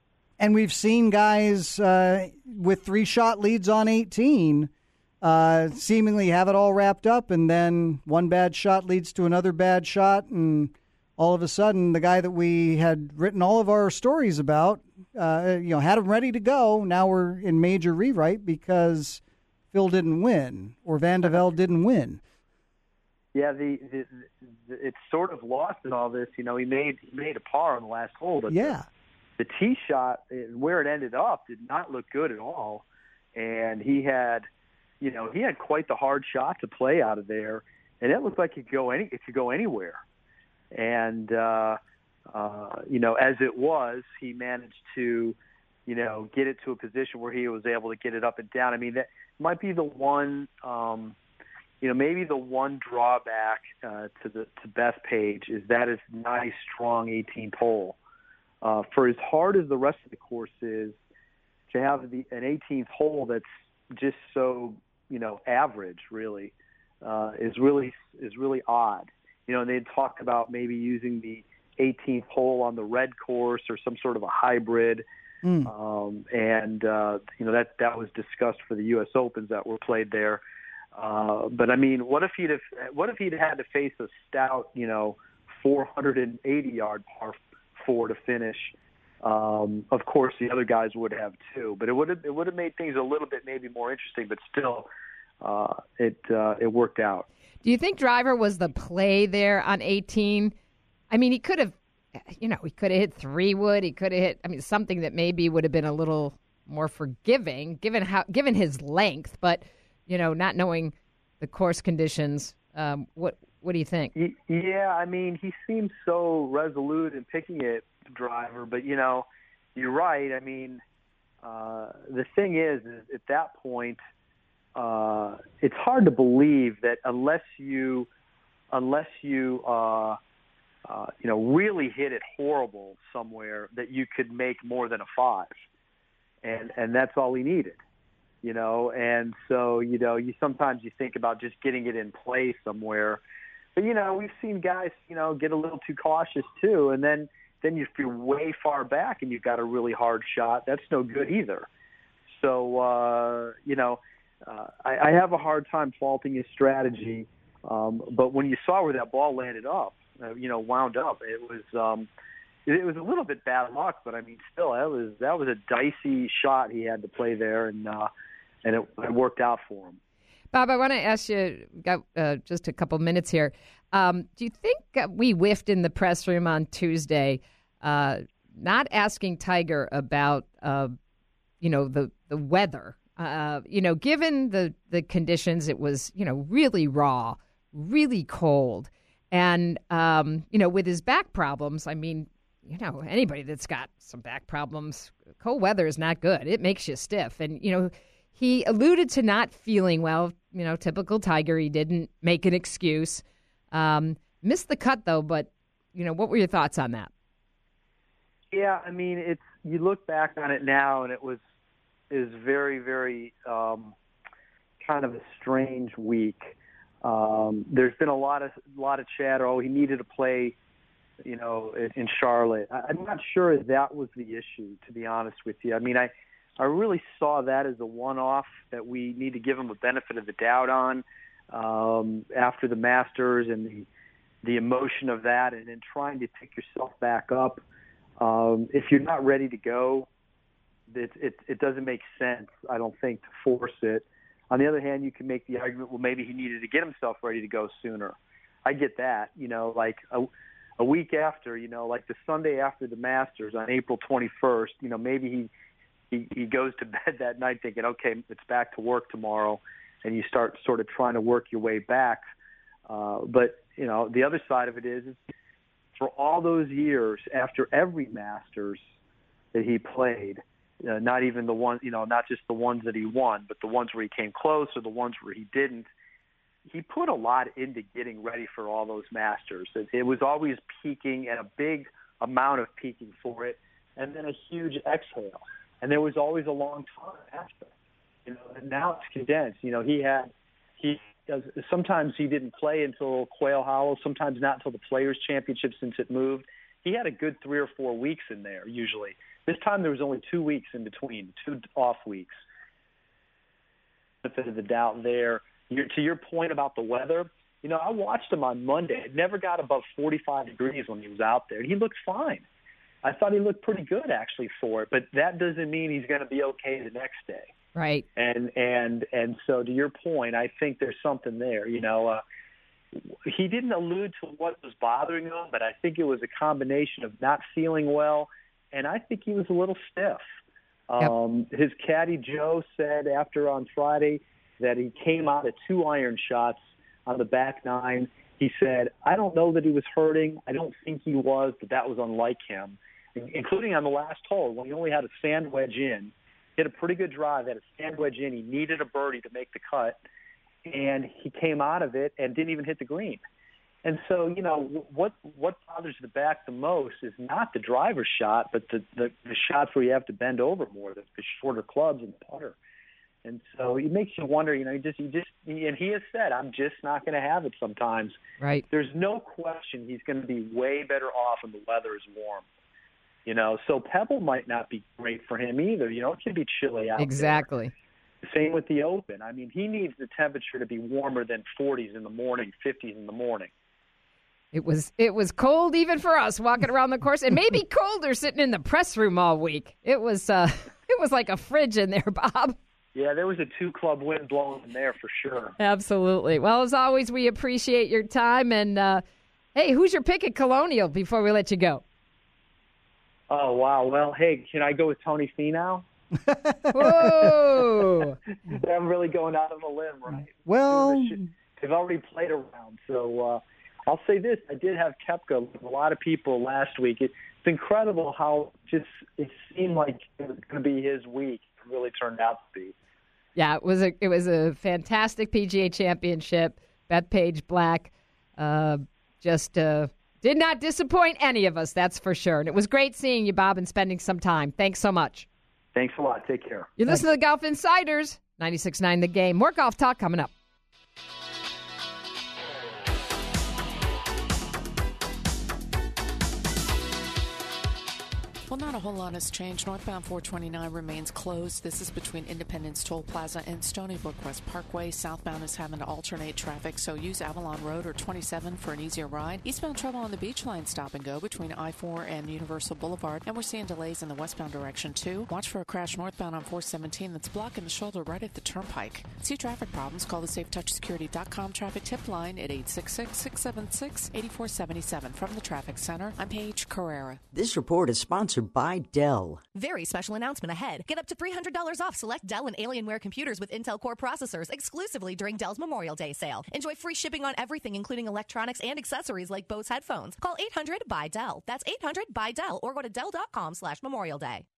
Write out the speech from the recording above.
And we've seen guys uh, with three shot leads on 18 uh, seemingly have it all wrapped up, and then one bad shot leads to another bad shot, and all of a sudden, the guy that we had written all of our stories about, uh, you know, had him ready to go. Now we're in major rewrite because Phil didn't win or Van de Velde didn't win. Yeah, the, the, the it's sort of lost in all this. You know, he made he made a par on the last hole, but yeah, the, the tee shot where it ended up did not look good at all, and he had, you know, he had quite the hard shot to play out of there, and it looked like it could go any it could go anywhere, and uh, uh, you know, as it was, he managed to, you know, get it to a position where he was able to get it up and down. I mean, that might be the one. Um, you know, maybe the one drawback uh, to the to Bethpage is that it's nice, strong 18th hole. Uh, for as hard as the rest of the course is, to have the an 18th hole that's just so you know average really uh, is really is really odd. You know, and they talked about maybe using the 18th hole on the red course or some sort of a hybrid. Mm. Um, and uh, you know that that was discussed for the U.S. Opens that were played there. Uh, but I mean, what if he'd have, what if he'd had to face a stout, you know, 480 yard par four to finish? Um, of course, the other guys would have too, but it would have it would have made things a little bit maybe more interesting. But still, uh, it uh, it worked out. Do you think Driver was the play there on 18? I mean, he could have, you know, he could have hit three wood. He could have hit. I mean, something that maybe would have been a little more forgiving given how given his length, but you know, not knowing the course conditions. Um, what what do you think? Yeah, I mean, he seems so resolute in picking it, driver. But you know, you're right. I mean, uh, the thing is, is at that point, uh, it's hard to believe that unless you, unless you, uh, uh, you know, really hit it horrible somewhere, that you could make more than a five, and and that's all he needed you know? And so you know you sometimes you think about just getting it in play somewhere. But you know we've seen guys you know get a little too cautious too. And then then if you're way far back and you've got a really hard shot. That's no good either. So uh you know uh, I, I have a hard time faulting his strategy. Um but when you saw where that ball landed up uh, you know wound up it was um it was a little bit bad luck, but I mean, still, that was that was a dicey shot he had to play there, and uh, and it, it worked out for him. Bob, I want to ask you, got uh, just a couple minutes here. Um, do you think we whiffed in the press room on Tuesday, uh, not asking Tiger about, uh, you know, the the weather? Uh, you know, given the the conditions, it was you know really raw, really cold, and um, you know with his back problems. I mean, you know, anybody that's got some back problems, cold weather is not good. It makes you stiff. And, you know, he alluded to not feeling well. You know, typical Tiger. He didn't make an excuse. Um, missed the cut, though, but, you know, what were your thoughts on that? Yeah, I mean, it's you look back on it now, and it was is very, very um, kind of a strange week. Um, there's been a lot of lot of chatter. Oh, he needed to play you know, in Charlotte. I'm not sure that was the issue, to be honest with you. I mean, I, I really saw that as a one-off that we need to give him a benefit of the doubt on um, after the Masters and the the emotion of that, and then trying to pick yourself back up. Um, if you're not ready to go, it, it it doesn't make sense. I don't think to force it. On the other hand, you can make the argument, well, maybe he needed to get himself ready to go sooner. I get that. You know, like a, a week after, you know, like the Sunday after the Masters on April 21st, you know, maybe he he, he goes to bed that night thinking, okay, it's back to work tomorrow, and you start sort of trying to work your way back. Uh, but you know, the other side of it is, is for all those years after every Masters that he played, uh, not even the ones, you know, not just the ones that he won, but the ones where he came close or the ones where he didn't he put a lot into getting ready for all those masters. It, it was always peaking and a big amount of peaking for it, and then a huge exhale. And there was always a long time after. You know, and now it's condensed. You know, he had he does sometimes he didn't play until Quail Hollow, sometimes not until the Players Championship since it moved. He had a good three or four weeks in there usually. This time there was only two weeks in between, two off weeks. Benefit of the doubt there. You're, to your point about the weather, you know, I watched him on Monday. It never got above 45 degrees when he was out there, and he looked fine. I thought he looked pretty good actually for it, but that doesn't mean he's going to be okay the next day. Right. And and and so to your point, I think there's something there. You know, uh, he didn't allude to what was bothering him, but I think it was a combination of not feeling well, and I think he was a little stiff. Um, His caddy Joe said after on Friday that he came out of two iron shots on the back nine. He said, "I don't know that he was hurting. I don't think he was, but that was unlike him." including on the last hole when he only had a sand wedge in. Hit a pretty good drive, had a sand wedge in. He needed a birdie to make the cut, and he came out of it and didn't even hit the green. And so, you know, what what bothers the back the most is not the driver's shot, but the the, the shots where you have to bend over more, the, the shorter clubs and the putter. And so it makes you wonder, you know, you just, you just, and he has said, I'm just not going to have it sometimes. Right. There's no question he's going to be way better off when the weather is warm. You know, so Pebble might not be great for him either. You know, it can be chilly out Exactly. there. Same with the Open. I mean, he needs the temperature to be warmer than 40s in the morning, 50s in the morning. It was it was cold even for us walking around the course, and maybe colder sitting in the press room all week. It was uh, it was like a fridge in there, Bob. Yeah, there was a two club wind blowing in there for sure. Absolutely. Well, as always, we appreciate your time. And uh, hey, who's your pick at Colonial before we let you go? Oh wow! Well, hey, can I go with Tony Finau? Whoa! I'm really going out on a limb, right? Well, they've already played around, so uh, I'll say this: I did have Koepka with a lot of people last week. It, it's incredible how just it seemed like it was going to be his week. It really turned out to be. Yeah, it was a it was a fantastic PGA Championship. Bethpage Black uh, just uh, did not disappoint any of us, that's for sure. And it was great seeing you, Bob, and spending some time. Thanks so much. Thanks a lot. Take care. You listen to the Golf Insiders, 96.9 The Game. More golf talk coming up. Well, not a whole lot has changed. Northbound 429 remains closed. This is between Independence Toll Plaza and Stony Brook West Parkway. Southbound is having to alternate traffic, so use Avalon Road or 27 for an easier ride. Eastbound trouble on the beach line stop and go between I 4 and Universal Boulevard, and we're seeing delays in the westbound direction too. Watch for a crash northbound on 417 that's blocking the shoulder right at the turnpike. See traffic problems? Call the SafeTouchSecurity.com traffic tip line at 866 676 8477. From the Traffic Center, I'm Paige Carrera. This report is sponsored by Dell. Very special announcement ahead. Get up to $300 off select Dell and Alienware computers with Intel Core processors exclusively during Dell's Memorial Day sale. Enjoy free shipping on everything, including electronics and accessories like Bose headphones. Call 800 by Dell. That's 800 by Dell or go to Dell.com slash Memorial Day.